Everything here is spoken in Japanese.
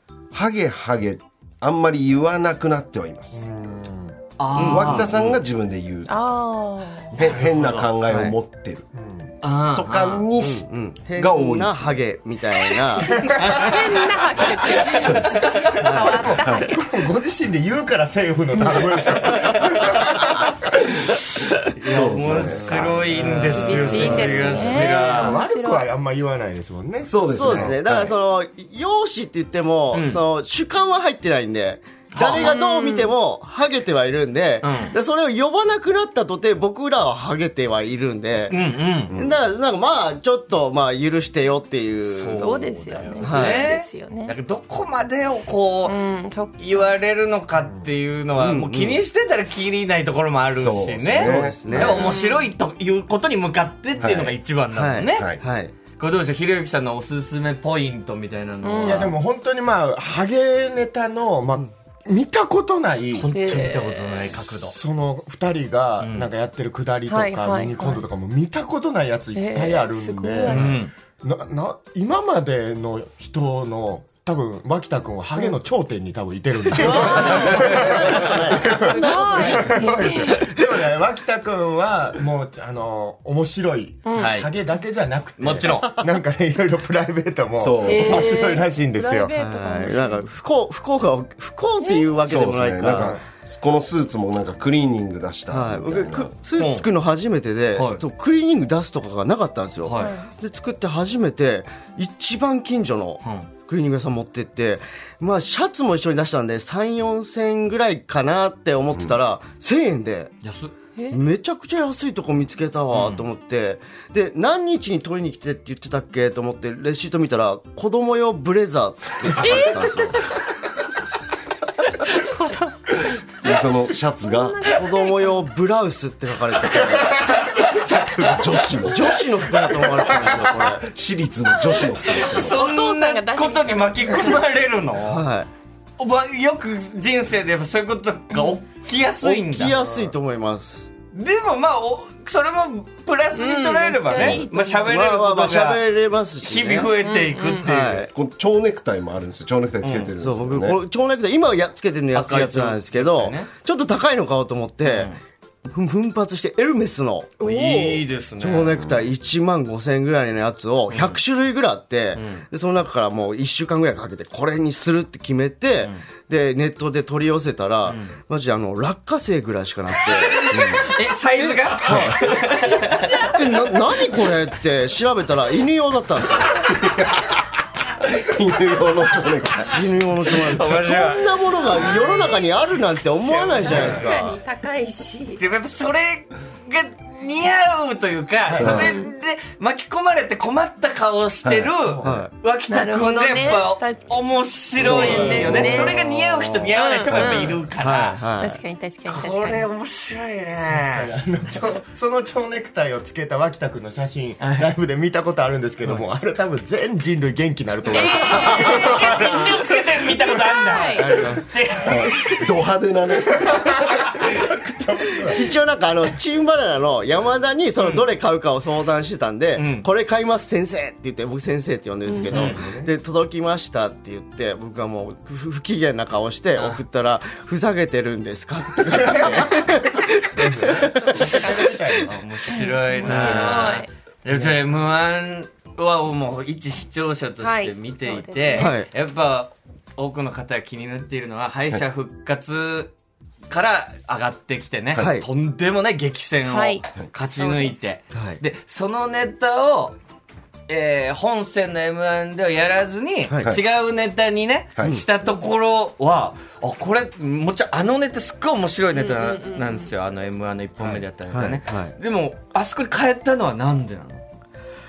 ハゲハゲ、あんまり言わなくなってはいます。あー脇田さんが自分で言う。あへ変な考えを持ってる。あーとかにし、うん、が多いです変なハゲみたいな。ー。変なハゲって。ご自身で言うからセーフの単語です よそう面ですね。白いんですよ厳しいですねそれが悪くはあんま言わないですもんね そうですね。そうですね。だからその、容姿って言っても、うんその主観は入ってないんで、誰がどう見ても、ハゲてはいるんで、うんでそれを呼ばなくなったとて、僕らはハゲてはいるんで、うんうんだから、なんかまあ、ちょっと、まあ、許してよっていう。そうですよね。はいそうですよだね。からどこまでをこう、うん、そっか。言われるのかっていうのは、うんもう気にしてたら気にないところもあるしそうですねねそうですねだから面白いということに向かってっていうのが一番なのね、はいはい。これどうでしょうひろゆきさんのおすすめポイントみたいなのは、うんいやでも本当にまあハゲネタの、まあ、見たことない本当に見たことない角度、その2人がなんかやってるくだりとか、はいはいミニコントとかも見たことないやついっぱいあるんで、えーすごいうんなな今までの人の多分脇田君はハゲの頂点に多分いてるんですよ、すごい。でもね脇田君はもうあの面白い、はいハゲだけじゃなくてもちろん なんかねいろいろプライベートもそうえー面白いらしいんですよ、プライベートかはもしい。れなんか、不幸、不幸が、不幸っていうわけそでうでもすなね。いかなんら。か、このスーツもなんかクリーニング出した。はい、みたい僕なくスーツ作るの初めてで、はいそうクリーニング出すとかがなかったんですよ、はで作って初めて一番近所のクリーニング屋さん持ってって、まあシャツも一緒に出したんで34千ぐらいかなって思ってたら、1000円で安っえめちゃくちゃ安いとこ見つけたわと思って、で何日に取りに来てって言ってたっけと思ってレシート見たら子供用ブレザーって書かれてたんですよでそのシャツが子供用ブラウスって書かれてて女子の女子の服だと思われてたんですよこれ。私立の女子の服だったそんなことに巻き込まれるの、はいおばよく人生でやっぱそういうことが起きやすいん起きだやすいと思います。でもまあおそれもプラスに捉えればね、うんまあ喋れるまあまあこまあとが喋れますし、日ね。々増えていくっていう、はい。この蝶ネクタイもあるんですよ蝶ネクタイつけてるんですそよ、うね僕これ蝶ネクタイ今やっつけてるの安いやつなんですけ赤ど、い蝶ネクタイねちょっと高いの買おうと思って、ふん奮発してエルメスのおいいーですね蝶ネクタイ1万5千円ぐらいのやつを100種類ぐらいあって、でその中からもう1週間ぐらいかけてこれにするって決めて、でネットで取り寄せたら、マジであの落花生ぐらいしかなくて。 えサイズがえな何これって調べたら犬用だったんですよ犬用の蝶ネク タイ犬用の友面達白いそんなものが世の中にあるなんて思わないじゃないです確かかに高いし。でもやっぱそれが似合うというか、それで巻き込まれて困った顔をしてる、は脇田君がやっぱなるほどね面白いんだよねそうですねそれが似合う人似合わない人がやっぱいるから、はいはい確かに確かにこ確かれに。面白いねあのちょその蝶ネクタイをつけた脇田君の写真ライブで見たことあるんですけども、あれ多分全人類元気になると思います、一応つけてみたことあるんだはい。ド派手なね一応なんかあのチームバナナの山田にそのどれ買うかを相談してたんで、うんこれ買います先生って言って僕先生って呼んでるんですけど、で届きましたって言って僕はもう不不機嫌な顔して送ったらふざけてるんですかって言って面白いな面でもじゃあ m 1はもう一視聴者として見ていて、はいそうですやっぱ多くの方が気になっているのは敗者復活から上がってきてね、はいとんでもない激戦をはい勝ち抜いて、はいでそのネタを、えー本戦の m 1ではやらずに、はい違うネタにね、はいしたところはあこれもちろんあのネタすっごい面白いネタなんですよ、あの m 1の1本目でやったネタね、はいはいでもあそこに変えたのはなんでなの